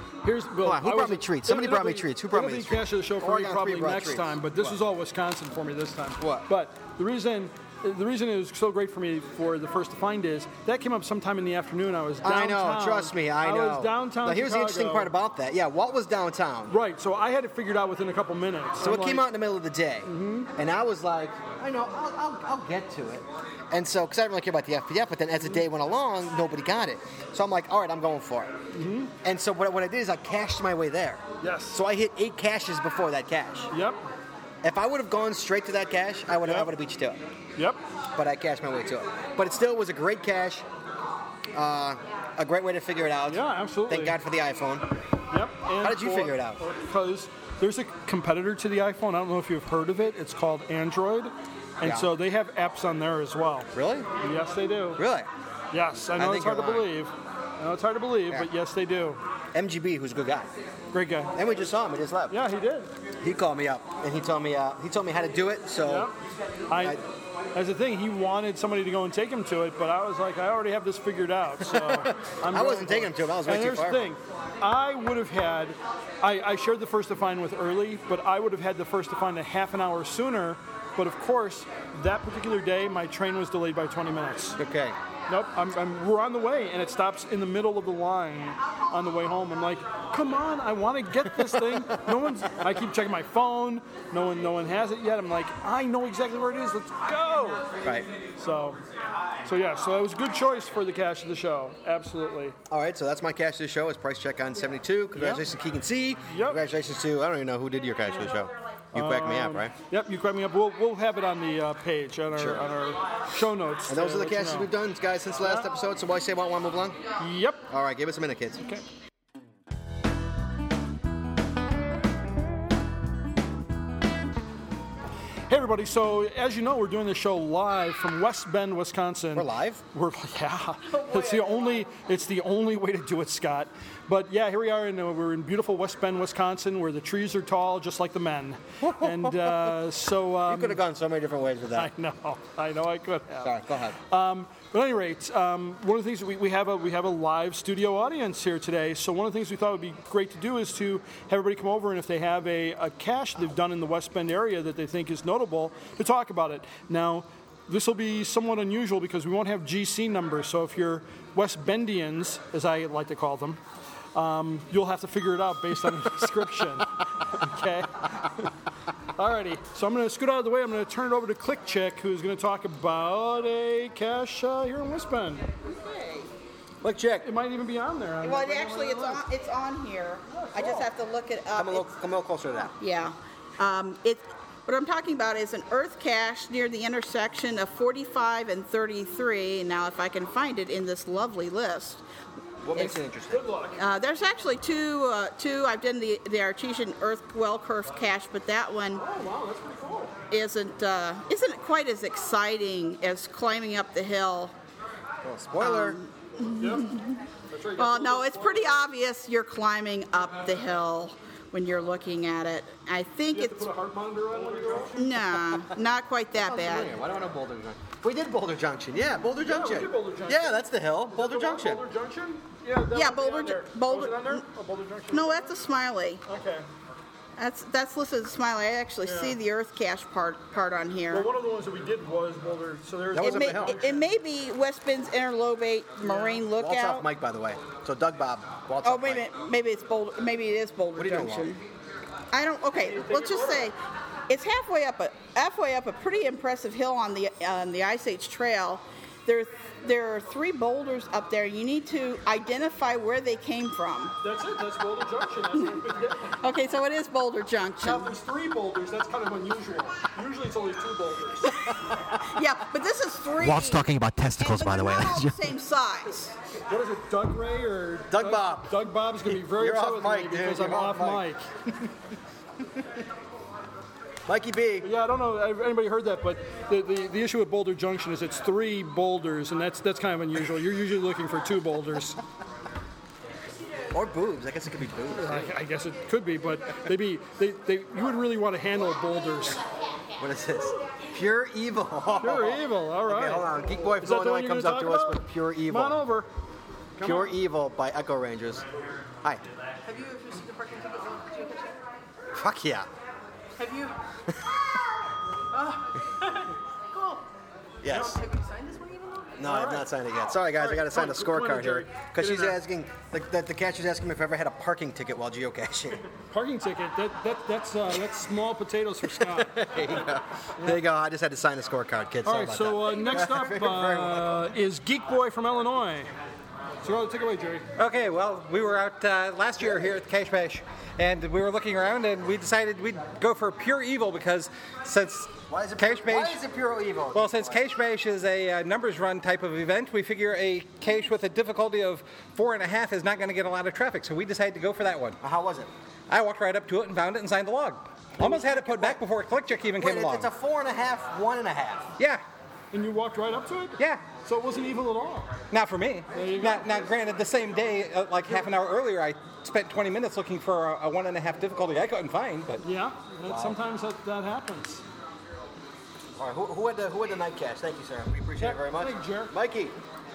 Here's well, Hold on, who I brought was- me treats? Somebody it'll brought me be- treats. Who brought it'll me be treats? cash of the show Oh, I for you got probably three brought next treats. time, but this is all Wisconsin for me this time. What? But the reason. The reason it was so great for me for the first to find is that came up sometime in the afternoon. I was downtown. I know. Trust me, I know. I was downtown. Now, here's the interesting Chicago. part about that. Yeah, what was downtown? Right, so I had it figured out within a couple minutes. So I'm it came like, out in the middle of the day, and I was like, Mm-hmm. I know, I'll, I'll, I'll get to it. And so, because I didn't really care about the FPF, but then as the day went along, nobody got it. So I'm like, all right, I'm going for it. And so what, what I did is I cashed my way there. Yes. So I hit eight caches before that cash. Yep, If I would have gone straight to that cash, I would have I Yep. would have beat you to it. yep. But I cashed my way to it. But it still was a great cash, uh, a great way to figure it out. Yeah, absolutely. Thank God for the iPhone. Yep. And How did you figure it out? Because there's a competitor to the iPhone. I don't know if you've heard of it. It's called Android, and Yeah. so they have apps on there as well. Really? Yes, they do. Really? Yes, I know think it's hard to you're lying. believe. I know it's hard to believe, Yeah. but yes, they do. MGB, who's a good guy. Great guy. And we just saw him. He just left. Yeah, he did. He called me up and he told me uh, he told me how to do it. So Yeah. I. Oh. I- As a thing, he wanted somebody to go and take him to it, but I was like, I already have this figured out. So I'm I going wasn't for taking him to him. I was way and too here's far. the thing, I would have had, I, I shared the first to find with early, but I would have had the first to find a half an hour sooner. But of course, that particular day, my train was delayed by 20 minutes. okay, Nope, I'm, I'm, we're on the way, and it stops in the middle of the line on the way home. I'm like, come on, I want to get this thing. No one's. I keep checking my phone. No one, no one has it yet. I'm like, I know exactly where it is. Let's go. right. So, so yeah, so that was a good choice for the cash of the show. Absolutely. All right, so that's my cash to the show. It's price check on seventy two. Congratulations, Keegan C. Yep. Congratulations to I don't even know who did your cash to the show. You cracked me up, right? Yep, you crack me up. We'll, we'll have it on the uh, page on our Sure. on our show notes. And those to are the let you caches know. we've done, guys, since the last Yeah. episode. So why say want one move along? Yep. All right, give us a minute, kids. Okay. Hey everybody! So as you know, we're doing this show live from West Bend, Wisconsin. We're live? We're yeah. It's the only it's the only way to do it, Scott. But yeah, here we are, and uh, we're in beautiful West Bend, Wisconsin, where the trees are tall, just like the men. And uh, so You um, could have gone so many different ways with I that. Uh, know, I know, I could have. Sorry, go ahead. But at any rate, um, one of the things that we, we have a we have a live studio audience here today. So one of the things we thought would be great to do is to have everybody come over and if they have a, a cache they've done in the West Bend area that they think is notable, to talk about it. Now, this will be somewhat unusual because we won't have GC numbers. So if you're West Bendians, as I like to call them, um, you'll have to figure it out based on the description. okay. Alrighty, so I'm going to scoot out of the way. I'm going to turn it over to Click Chick, who's going to talk about a cache uh, here in West Bend. Look, check. It might even be on there. Well, it actually, it's on, it's on here. I just have to look it up. Come a little, come a little closer to that. It's- Yeah. Um, it, what I'm talking about is an earth cache near the intersection of 45 and 33. Now, if I can find it in this lovely list. What makes it interesting? Uh, there's actually two, uh, two, I've done the, the Artesian Earth Well Curve cache, but that one Oh, isn't, uh, isn't quite as exciting as climbing up the hill. Well, Oh, spoiler. Well, no, it's pretty obvious you're climbing up the hill when you're looking at it. I think it's no, not quite that bad. Why do I know Boulder Junction? We did Boulder Junction. Yeah, Boulder Junction. did Boulder Junction. Yeah, that's the hill. Boulder Junction. Boulder Junction? Yeah, that Yeah, might be Boulder on Ju- there. Boulder- Was it on there? Oh, Boulder Junction. No, that's a smiley. Okay. That's that's listed as smiley. I actually see the Earth Cache part part on Well, here. one of the ones that we did was Boulder. So there's. That It was up may, the hill. it, it may be West Bend's Interlobate Marine Walt's off Lookout. Mike, by the way. So Doug Bob. Walt's Oh, off wait a mic. minute. Maybe it's Boulder. Maybe it is Boulder What are you doing, Junction. I don't. Okay, let's just say it's halfway up a halfway up a pretty impressive hill on the on the Ice Age Trail. There there are three boulders up there. You need to identify where they came from. That's it. That's Boulder Junction. That's what we did. Okay, so it is Boulder Junction. Now, if there's three boulders, that's kind of unusual. Usually it's only two boulders. Yeah, but this is three. Walt's talking about and- testicles, but by the they're way. not all the same size. What is it, Doug Ray or Doug Bob. Doug Bob's gonna be very You're upset with off mic, me dude. because I'm You're off off mic. mic. Mikey B. Yeah, I don't know if anybody heard that, but the, the, the issue with Boulder Junction is it's three boulders, and that's that's kind of unusual. You're usually looking for two boulders. Or boobs. I guess it could be boobs. I, I guess it could be, but they'd be, they, they, you would really want to handle boulders. What is this? Pure evil. Pure evil, all right. Okay, hold on. Geek Boy from Is that the Illinois one you're comes gonna up to talk us about? with pure Come on evil. over. Pure Evil by Echo Rangers. Hi. Have you ever seen the parking ticket? No, do you have a Fuck yeah. ticket? Have you? oh. cool. Yes. Um, have you signed this one even though? No, I've not signed it yet. Sorry, guys, I got to sign the Come on, scorecard here Jerry. Get because in she's there. asking the, the, the cashier's asking me if I ever had a parking ticket while geocaching. Parking ticket. That, that that's uh, that's small potatoes for Scott. There you go. I just had to sign the scorecard, kids. All Sorry right. about So that. uh, next up Very uh, is Geek Boy from Illinois. So go take it away, Jerry. Okay, well, we were out uh, last year here at Cash Bash, and we were looking around, and we decided we'd go for pure evil because since why is it Cash Bash, Why is it pure evil? well, since Cash Bash is a uh, numbers run type of event, we figure a cache with a difficulty of four and a half is not going to get a lot of traffic, so we decided to go for that one. how was it? I walked right up to it and found it and signed the log. Almost had it put back before ClickCheck even Wait, came it's, along. it's a four and a half, one and a half. yeah, And you walked right up to it. yeah. So it wasn't evil at all. Not for me. you go. Now, now, granted, the same day, uh, like half an hour earlier, I spent 20 minutes looking for a, a one and a half difficulty I couldn't find. But Yeah. That, Sometimes that, that happens. All right, who, who had the who had the night cash? Thank you, sir. We appreciate it very much. Thank you, Jer. Mikey,